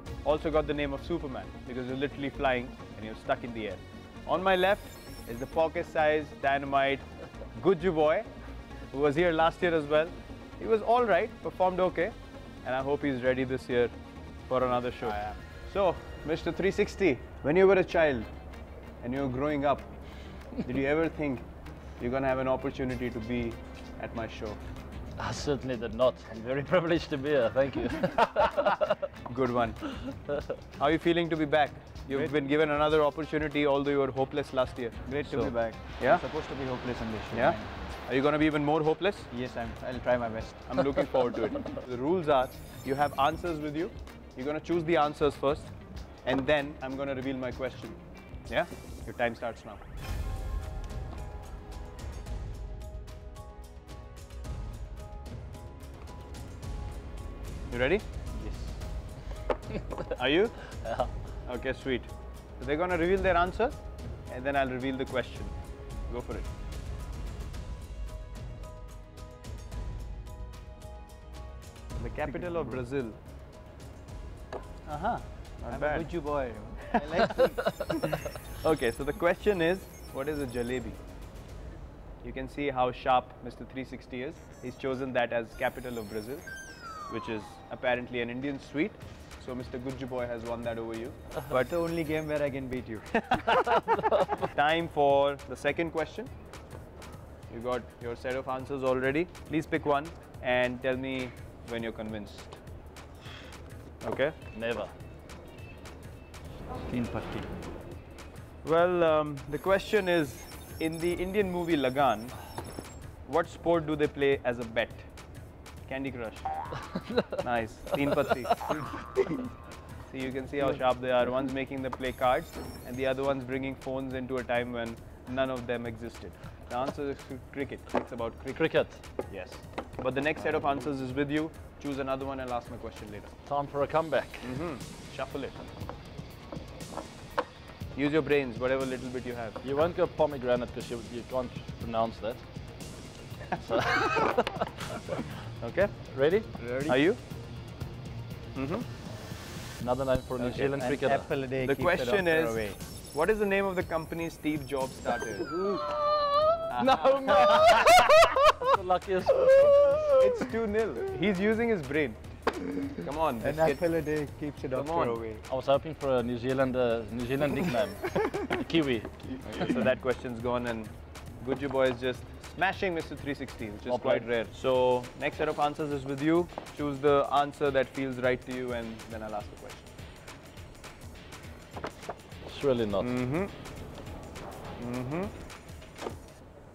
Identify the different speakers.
Speaker 1: also got the name of Superman because you're literally flying and you're stuck in the air. On my left is the pocket-sized dynamite Gujju boy, who was here last year as well. He was all right, performed okay, and I hope he's ready this year for another show. So, Mr. 360, when you were a child and you were growing up, did you ever think you're gonna have an opportunity to be at my show?
Speaker 2: I certainly did not. I'm very privileged to be here. Thank you.
Speaker 1: Good one. How are you feeling to be back? You've been given another opportunity, although you were hopeless last year.
Speaker 3: Great to
Speaker 1: So,
Speaker 3: be back.
Speaker 1: Yeah?
Speaker 3: I'm supposed to be hopeless on this show.
Speaker 1: Yeah?
Speaker 3: man.
Speaker 1: Are you going to be even more hopeless?
Speaker 3: Yes, I'm, I'll try my best.
Speaker 1: I'm looking forward to it. The rules are you have answers with you. You're going to choose the answers first, and then I'm going to reveal my question. Yeah? Your time starts now. You ready?
Speaker 3: Yes.
Speaker 1: Are you?
Speaker 2: Yeah.
Speaker 1: Okay, sweet. So they're going to reveal their answer, and then I'll reveal the question. Go for it. The capital of Brazil. Uh-huh. Not
Speaker 3: I'm
Speaker 1: bad.
Speaker 3: a boy. I like.
Speaker 1: Okay, so the question is, what is a jalebi? You can see how sharp Mr. 360 is. He's chosen that as capital of Brazil, which is apparently an Indian sweet. So Mr. Gujju boy has won that over you.
Speaker 3: But the only game where I can beat you.
Speaker 1: Time for the second question. You got your set of answers already. Please pick one and tell me when you're convinced. Okay?
Speaker 2: Never.
Speaker 3: Teen Patti.
Speaker 1: Well, um, the question is in the Indian movie Lagaan, what sport do they play as a bet? Candy Crush. nice. Teen Patti. See, you can see how sharp they are. One's making them play cards, and the other one's bringing phones into a time when none of them existed. The answer is cricket. It's about cricket.
Speaker 2: Cricket.
Speaker 1: Yes. But the next set of answers is with you. Choose another one. I'll ask my question later.
Speaker 2: Time for a comeback.
Speaker 1: hmm Shuffle it. Use your brains, whatever little bit you have.
Speaker 2: You won't go pomegranate because you, you can't pronounce that. So,
Speaker 1: Okay.
Speaker 2: ready?
Speaker 3: Ready?
Speaker 1: Are you? Mm-hmm.
Speaker 2: Another name for a New Zealand
Speaker 3: an
Speaker 2: cricketer.
Speaker 3: apple a day
Speaker 1: The question is,
Speaker 3: away.
Speaker 1: What is the name of the company Steve Jobs started?
Speaker 2: No, man. That's the luckiest.
Speaker 1: it's 2 0. He's using his brain. Come on,
Speaker 3: An
Speaker 1: biscuit.
Speaker 3: apple a day keeps the
Speaker 1: Come on.
Speaker 3: away.
Speaker 2: I was hoping for a New Zealand, uh, New Zealand nickname. Kiwi.
Speaker 1: so that question's gone, and Gujju Boy is just smashing Mr. 360, which is
Speaker 2: Well
Speaker 1: quite
Speaker 2: played.
Speaker 1: rare. So, next set of answers is with you. Choose the answer that feels right to you, and then I'll ask the question.
Speaker 2: Surely not.
Speaker 1: Mm-hmm. Mm-hmm.